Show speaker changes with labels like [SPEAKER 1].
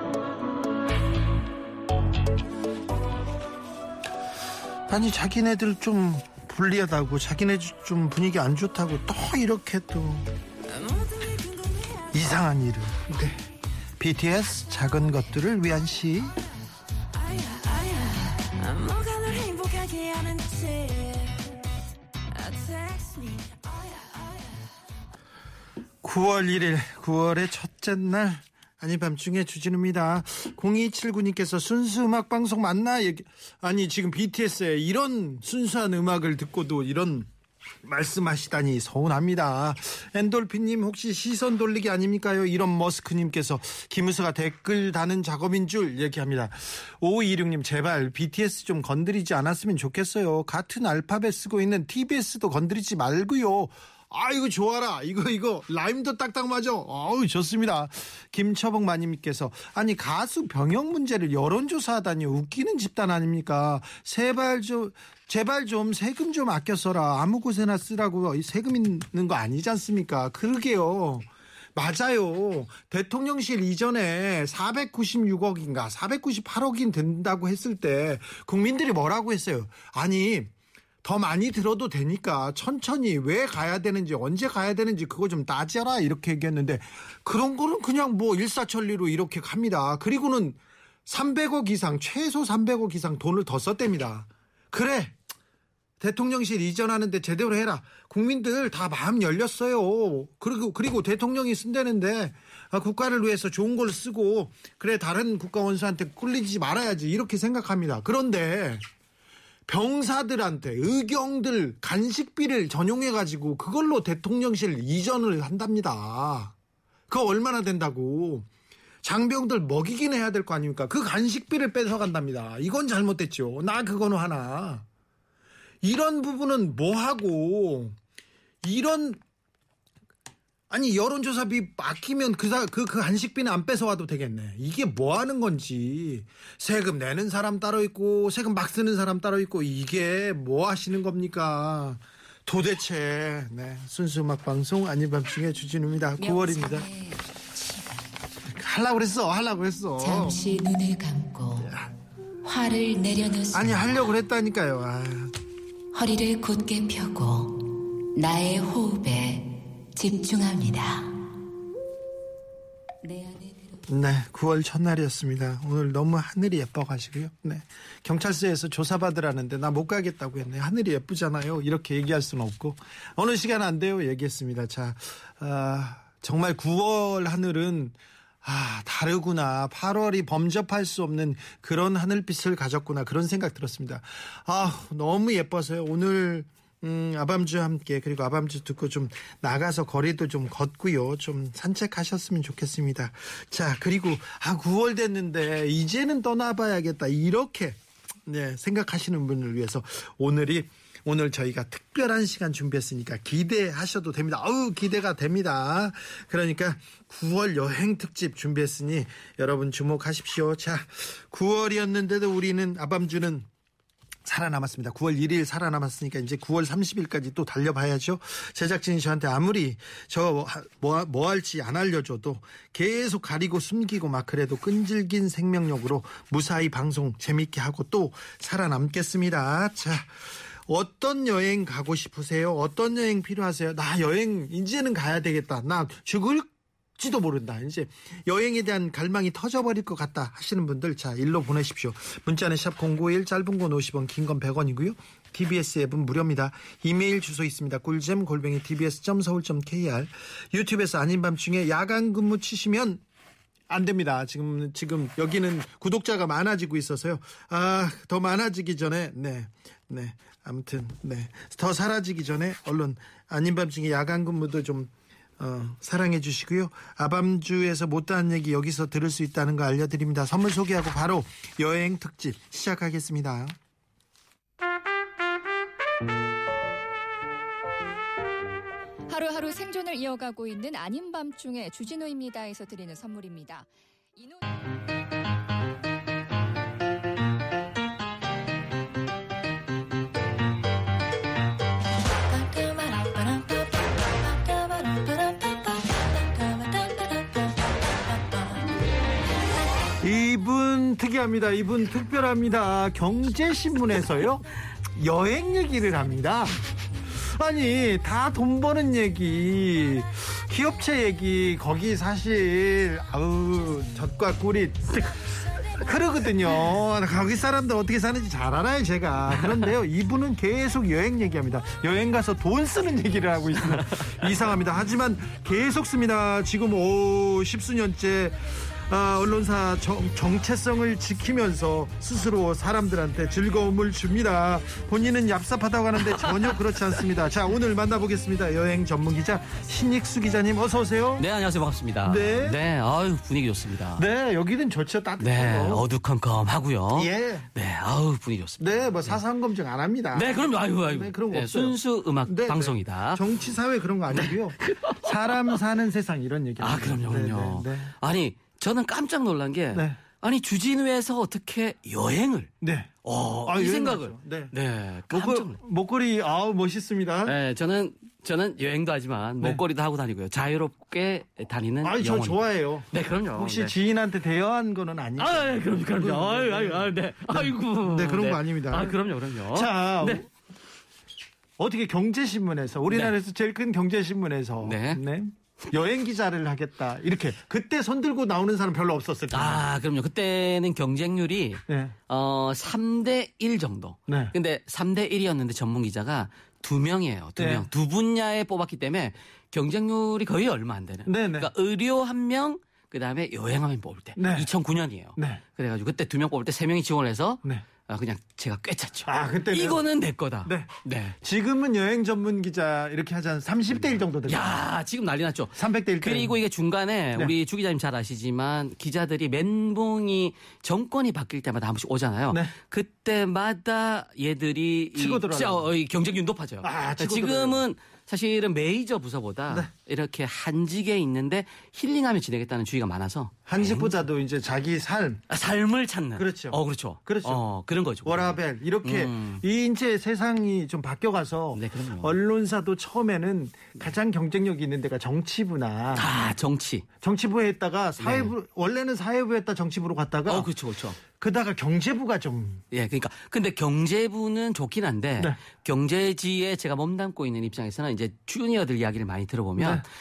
[SPEAKER 1] 아니 자기네들 좀 불리하다고 자기네 좀 분위기 안 좋다고 또 이렇게 또 이상한 일을. 네. BTS 작은 것들을 위한 시.
[SPEAKER 2] 뭐가 널 행복하게 하는지 Text me
[SPEAKER 1] 9월 1일 9월의 첫째 날 아니 밤중에 주진우입니다 0279님께서 순수 음악 방송 맞나 얘기 아니 지금 BTS의 이런 순수한 음악을 듣고도 이런 말씀하시다니 서운합니다. 엔돌핀님 혹시 시선 돌리기 아닙니까요? 이런 머스크님께서 김우수가 댓글 다는 작업인 줄 얘기합니다. 5526님 제발 BTS 좀 건드리지 않았으면 좋겠어요. 같은 알파벳 쓰고 있는 TBS도 건드리지 말고요. 아 이거 좋아라. 이거 이거 라임도 딱딱 맞아. 아우 좋습니다. 김처복 마님께서 아니 가수 병역 문제를 여론조사하다니 웃기는 집단 아닙니까? 제발 좀 제발 좀 세금 좀 아껴 써라. 아무 곳에나 쓰라고 세금 있는 거 아니지 않습니까? 그러게요. 맞아요. 대통령실 이전에 496억인가 498억인 된다고 했을 때 국민들이 뭐라고 했어요? 아니 더 많이 들어도 되니까 천천히 왜 가야 되는지 언제 가야 되는지 그거 좀 따져라 이렇게 얘기했는데 그런 거는 그냥 뭐 일사천리로 이렇게 갑니다. 그리고는 300억 이상 최소 300억 이상 돈을 더 썼답니다. 그래 대통령실 이전하는데 제대로 해라. 국민들 다 마음 열렸어요. 그리고 그리고 대통령이 쓴다는데 아, 국가를 위해서 좋은 걸 쓰고 그래 다른 국가 원수한테 꿀리지 말아야지 이렇게 생각합니다. 그런데 병사들한테 의경들 간식비를 전용해 가지고 그걸로 대통령실 이전을 한답니다. 그거 얼마나 된다고? 장병들 먹이긴 해야 될 거 아닙니까? 그 간식비를 뺏어 간답니다. 이건 잘못됐죠. 나 그거는 하나. 이런 부분은 뭐 하고 이런 아니 여론조사비 아끼면 그그 그, 그 간식비는 안 뺏어와도 되겠네. 이게 뭐 하는 건지 세금 내는 사람 따로 있고 세금 막 쓰는 사람 따로 있고 이게 뭐 하시는 겁니까? 도대체 네 순수 음악 방송 아닌 밤중에 주진우입니다. 9월입니다. 하려고 그랬어 하려고 그랬어.
[SPEAKER 3] 잠시 눈을 감고 화를 내려놓으시
[SPEAKER 1] 아니 하려고 그랬다니까요. 아,
[SPEAKER 3] 허리를 곧게 펴고 나의 호흡에 집중합니다.
[SPEAKER 1] 네, 9월 첫날이었습니다. 오늘 너무 하늘이 예뻐가지고요. 네, 경찰서에서 조사받으라는데 나 못 가겠다고 했네. 하늘이 예쁘잖아요. 이렇게 얘기할 수는 없고 어느 시간 안 돼요. 얘기했습니다. 자, 아, 정말 9월 하늘은 아, 다르구나. 8월이 범접할 수 없는 그런 하늘빛을 가졌구나. 그런 생각 들었습니다. 아, 너무 예뻐서요. 오늘 음, 아밤주와 함께 그리고 아밤주 듣고 좀 나가서 거리도 좀 걷고요. 좀 산책하셨으면 좋겠습니다. 자, 그리고 아 9월 됐는데 이제는 떠나봐야겠다. 이렇게 네, 생각하시는 분을 위해서 오늘이 오늘 저희가 특별한 시간 준비했으니까 기대하셔도 됩니다. 아우 기대가 됩니다. 그러니까 9월 여행 특집 준비했으니 여러분 주목하십시오. 자, 9월이었는데도 우리는 아밤주는 살아남았습니다. 9월 1일 살아남았으니까 이제 9월 30일까지 또 달려봐야죠. 제작진이 저한테 아무리 저 뭐 뭐 할지 안 알려줘도 계속 가리고 숨기고 막 그래도 끈질긴 생명력으로 무사히 방송 재밌게 하고 또 살아남겠습니다. 자. 어떤 여행 가고 싶으세요? 어떤 여행 필요하세요? 나 여행 이제는 가야 되겠다. 나 죽을 지도 모른다. 이제 여행에 대한 갈망이 터져버릴 것 같다 하시는 분들 자 일로 보내십시오. 문자는 샵 #091 짧은 건 50원, 긴 건 100원이고요. TBS 앱은 무료입니다. 이메일 주소 있습니다. 꿀잼 골뱅이 tbs.서울.kr 유튜브에서 아닌 밤중에 야간 근무 치시면 안 됩니다. 지금 지금 여기는 구독자가 많아지고 있어서요. 아, 더 많아지기 전에 네. 네. 아무튼 네. 더 사라지기 전에 얼른 아닌 밤중에 야간 근무도 좀 어, 사랑해 주시고요. 아밤주에서 못다한 얘기 여기서 들을 수 있다는 거 알려드립니다. 선물 소개하고 바로 여행 특집 시작하겠습니다.
[SPEAKER 4] 하루하루 생존을 이어가고 있는 아닌 밤중에 주진우입니다에서 드리는 선물입니다. 이 노...
[SPEAKER 1] 특이합니다. 이분 특별합니다. 경제신문에서요. 여행 얘기를 합니다. 아니, 다 돈 버는 얘기, 기업체 얘기, 거기 사실, 아우, 젖과 꿀이 그러거든요. 거기 사람들 어떻게 사는지 잘 알아요, 제가. 그런데요, 이분은 계속 여행 얘기합니다. 여행 가서 돈 쓰는 얘기를 하고 있습니다. 이상합니다. 하지만 계속 씁니다. 지금 오, 십수년째. 아, 언론사 정, 정체성을 지키면서 스스로 사람들한테 즐거움을 줍니다. 본인은 얍삽하다고 하는데 전혀 그렇지 않습니다. 자, 오늘 만나보겠습니다. 여행 전문 기자 신익수 기자님 어서 오세요.
[SPEAKER 5] 네, 안녕하세요. 반갑습니다.
[SPEAKER 1] 네.
[SPEAKER 5] 네, 아유, 분위기 좋습니다.
[SPEAKER 1] 네, 여기는 좋죠.
[SPEAKER 5] 네,
[SPEAKER 1] 따뜻해요.
[SPEAKER 5] 어두컴컴하고요.
[SPEAKER 1] 예.
[SPEAKER 5] 네, 아우, 분위기 좋습니다.
[SPEAKER 1] 네, 뭐 사상 검증 안 합니다.
[SPEAKER 5] 네, 그럼 아유, 아유.
[SPEAKER 1] 네, 그런 거
[SPEAKER 5] 네,
[SPEAKER 1] 없어요.
[SPEAKER 5] 순수 음악
[SPEAKER 1] 네, 네.
[SPEAKER 5] 방송이다.
[SPEAKER 1] 정치 사회 그런 거 아니고요. 사람 사는 세상 이런 얘기.
[SPEAKER 5] 아, 그럼요, 그럼요.
[SPEAKER 1] 네, 네,
[SPEAKER 5] 아니, 저는 깜짝 놀란 게
[SPEAKER 1] 네.
[SPEAKER 5] 아니, 주진우에서 어떻게 여행을
[SPEAKER 1] 네.
[SPEAKER 5] 어,
[SPEAKER 1] 아,
[SPEAKER 5] 이 생각을.
[SPEAKER 1] 네.
[SPEAKER 5] 네, 깜짝
[SPEAKER 1] 목걸이,
[SPEAKER 5] 놀랐
[SPEAKER 1] 목걸 이 아우 멋있습니다.
[SPEAKER 5] 네, 저는 저는 여행도 하지만
[SPEAKER 1] 네.
[SPEAKER 5] 목걸이도 하고 다니고요. 자유롭게 다니는
[SPEAKER 1] 아니 저. 좋아해요.
[SPEAKER 5] 네, 그럼요.
[SPEAKER 1] 혹시
[SPEAKER 5] 네.
[SPEAKER 1] 지인한테 대여한 거는 아니죠?
[SPEAKER 5] 아, 네, 그럼요, 그럼요. 아유, 아유, 아유, 네. 아이고.
[SPEAKER 1] 네, 그런 거 아닙니다.
[SPEAKER 5] 아, 그럼요, 그럼요.
[SPEAKER 1] 자,
[SPEAKER 5] 네.
[SPEAKER 1] 어떻게 경제신문에서 우리나라에서 제일 큰 경제신문에서
[SPEAKER 5] 네.
[SPEAKER 1] 여행 기자를 하겠다 이렇게 그때 손 들고 나오는 사람 별로 없었을 거예요.
[SPEAKER 5] 아, 그럼요. 그때는 경쟁률이
[SPEAKER 1] 네.
[SPEAKER 5] 어 3대 1 정도.
[SPEAKER 1] 네.
[SPEAKER 5] 근데 3대 1이었는데 전문 기자가 두 명이에요. 두
[SPEAKER 1] 네.
[SPEAKER 5] 명. 두 분야에 뽑았기 때문에 경쟁률이 거의 얼마 안 되는.
[SPEAKER 1] 네, 네.
[SPEAKER 5] 그러니까 의료 한 명, 그다음에 여행 한명 뽑을 때.
[SPEAKER 1] 네.
[SPEAKER 5] 2009년이에요.
[SPEAKER 1] 네.
[SPEAKER 5] 그래 가지고 그때 두 명 뽑을 때 세 명이 지원을 해서
[SPEAKER 1] 네.
[SPEAKER 5] 아, 그냥 제가 꿰찼죠.
[SPEAKER 1] 아, 그때는-
[SPEAKER 5] 이거는 내 거다.
[SPEAKER 1] 네.
[SPEAKER 5] 네.
[SPEAKER 1] 지금은 여행 전문 기자 이렇게 하자면 30대 1 정도 되죠.
[SPEAKER 5] 야, 지금 난리 났죠.
[SPEAKER 1] 300대 1.
[SPEAKER 5] 그리고 이게 중간에
[SPEAKER 1] 네.
[SPEAKER 5] 우리 주 기자님 잘 아시지만 기자들이 멘붕이 정권이 바뀔 때마다 한 번씩 오잖아요.
[SPEAKER 1] 네.
[SPEAKER 5] 그때마다 얘들이 이-
[SPEAKER 1] 치고 들어가요.
[SPEAKER 5] 진짜 어, 이 경쟁률 높아져요.
[SPEAKER 1] 아, 치고
[SPEAKER 5] 지금은 사실은 메이저 부서보다
[SPEAKER 1] 네.
[SPEAKER 5] 이렇게 한직에 있는데 힐링하며 지내겠다는 주의가 많아서
[SPEAKER 1] 한식보다도 이제 자기 삶,
[SPEAKER 5] 아, 삶을 찾는.
[SPEAKER 1] 그렇죠.
[SPEAKER 5] 어, 그렇죠.
[SPEAKER 1] 그렇죠.
[SPEAKER 5] 어, 그런 거죠.
[SPEAKER 1] 워라벨 이렇게
[SPEAKER 5] 음.
[SPEAKER 1] 이 이제 세상이 좀 바뀌어가서
[SPEAKER 5] 네, 그럼요.
[SPEAKER 1] 언론사도 처음에는 가장 경쟁력이 있는 데가 정치부나
[SPEAKER 5] 아, 정치.
[SPEAKER 1] 정치부에 했다가 사회부 원래는 사회부에 했다 정치부로 갔다가
[SPEAKER 5] 어, 그렇죠, 그렇죠.
[SPEAKER 1] 그다가 경제부가 좀
[SPEAKER 5] 예, 그러니까 근데 경제부는 좋긴 한데
[SPEAKER 1] 네.
[SPEAKER 5] 경제지에 제가 몸담고 있는 입장에서는 이제 주니어들 이야기를 많이 들어보면
[SPEAKER 1] 네.